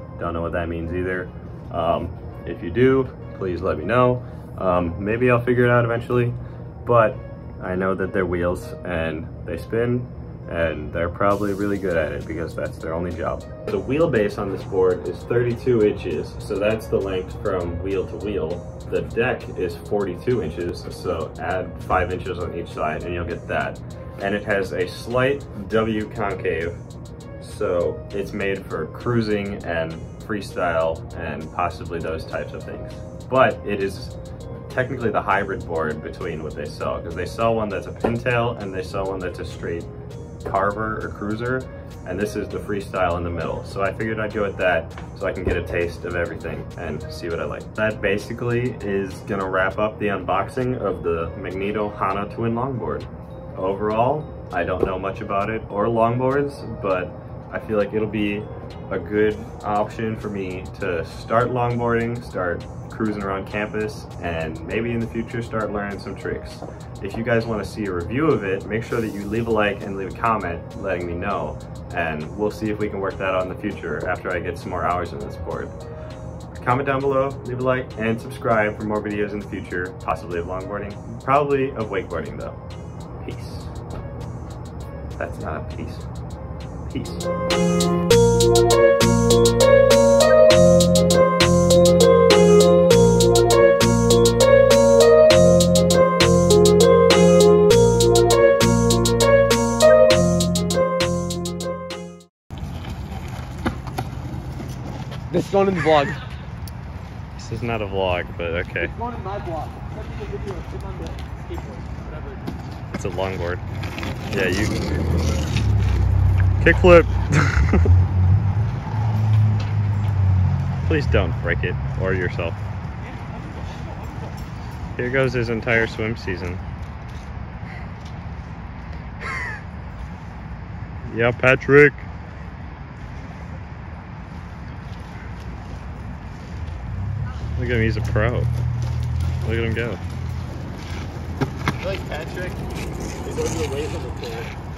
don't know what that means either. Um, if you do, please let me know. Um, maybe I'll figure it out eventually, but I know that they're wheels and they spin and they're probably really good at it because that's their only job. The wheelbase on this board is 32 inches, so that's the length from wheel to wheel. The deck is 42 inches, so add five inches on each side and you'll get that. And it has a slight W concave, so it's made for cruising and freestyle and possibly those types of things. But it is technically the hybrid board between what they sell because they sell one that's a pintail and they sell one that's a straight carver or cruiser and this is the freestyle in the middle. So I figured I'd go with that so I can get a taste of everything and see what I like. That basically is gonna wrap up the unboxing of the Magneto Hana Twin Longboard. Overall, I don't know much about it or longboards, but I feel like it'll be a good option for me to start longboarding, start cruising around campus, and maybe in the future start learning some tricks. If you guys want to see a review of it, make sure that you leave a like and leave a comment letting me know, and we'll see if we can work that out in the future after I get some more hours in this board. Comment down below, leave a like, and subscribe for more videos in the future, possibly of longboarding, probably of wakeboarding though. Peace. That's not a peace. Peace. This is going in the vlog. This is not a vlog, but okay. It's going in my vlog. It's a longboard. Yeah, you kickflip. Please don't break it or yourself. Here goes his entire swim season. yeah, Patrick. Look at him, he's a pro. Look at him go. I like Patrick is over the weight limit there.